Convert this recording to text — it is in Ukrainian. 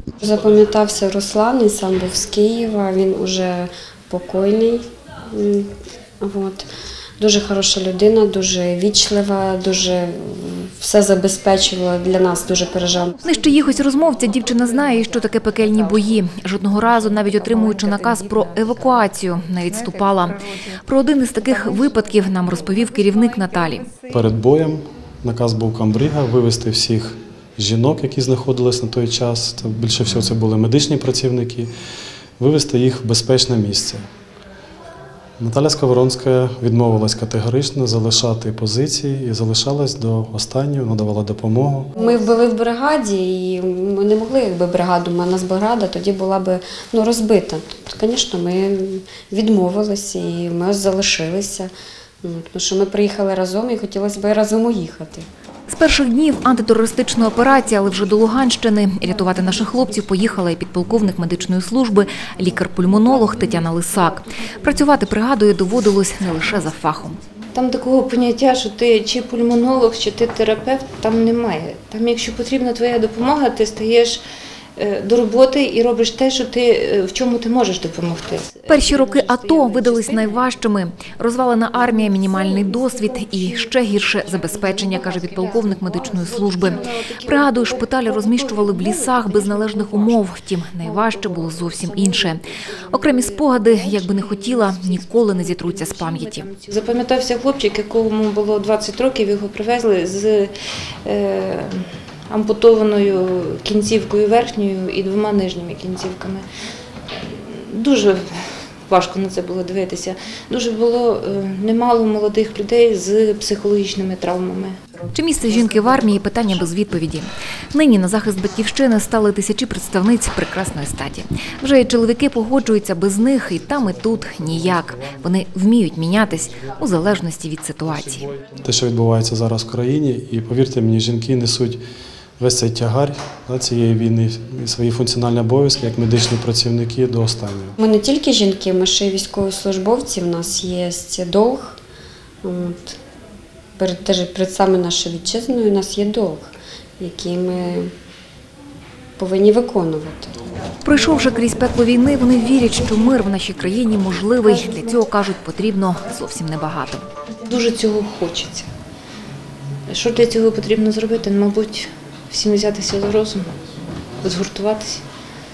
Запам'ятався Руслан, він сам був з Києва, він уже покойний. От. Дуже хороша людина, дуже вічлива, дуже все забезпечувала для нас, дуже пережав. Нижче їхось розмовця дівчина знає, що таке пекельні бої. Жодного разу, навіть отримуючи наказ про евакуацію, не відступала. Про один із таких випадків нам розповів керівник Наталі. Перед боєм наказ був камбріга вивезти всіх жінок, які знаходились на той час. Більше всього це були медичні працівники, вивезти їх в безпечне місце. Наталя Сковоронська відмовилась категорично залишати позиції і залишалась до останнього, надавала допомогу. Ми були в бригаді, і ми не могли, якби бригаду, у нас бригада тоді була б ну, розбита. Тобто, звісно, ми відмовилися і ми залишилися. Ну, Тому що ми приїхали разом і хотілося б разом уїхати. З перших днів антитерористичної операції, але вже до Луганщини, рятувати наших хлопців поїхала і підполковник медичної служби, лікар-пульмонолог Тетяна Лисак. Працювати, пригадує, доводилось не лише за фахом. Там такого поняття, що ти чи пульмонолог, чи ти терапевт, там немає. Там, якщо потрібна твоя допомога, ти стаєш до роботи і робиш те, що ти е, в чому ти можеш допомогти. Перші роки АТО видались найважчими. Розвалена армія, мінімальний досвід і ще гірше забезпечення, каже підполковник медичної служби. Пригадую, шпиталі розміщували в лісах без належних умов. Втім, найважче було зовсім інше. Окремі спогади, як би не хотіла, ніколи не зітруться з пам'яті. Запам'ятався хлопчик, якому було 20 років, його привезли з е, ампутованою кінцівкою верхньою і двома нижніми кінцівками. Дуже важко на це було дивитися. Дуже було е, немало молодих людей з психологічними травмами. Чи місце жінки в армії питання без відповіді. Нині на захист батьківщини стали тисячі представниць прекрасної статі. Вже і чоловіки погоджуються без них і там, і тут ніяк. Вони вміють мінятись у залежності від ситуації. Те, що відбувається зараз в країні, і повірте мені, жінки несуть весь цей тягар да, цієї війни, і свої функціональні обов'язки як медичні працівники до останнього. Ми не тільки жінки, ми ще й військовослужбовці. У нас є долг. От. Перед, перед саме нашою вітчизною у нас є долг, який ми повинні виконувати. Пройшовши крізь пекло війни, вони вірять, що мир в нашій країні можливий. Для цього кажуть, потрібно зовсім небагато. Дуже цього хочеться. Що для цього потрібно зробити? Мабуть, всім взятися за розум, згуртуватися.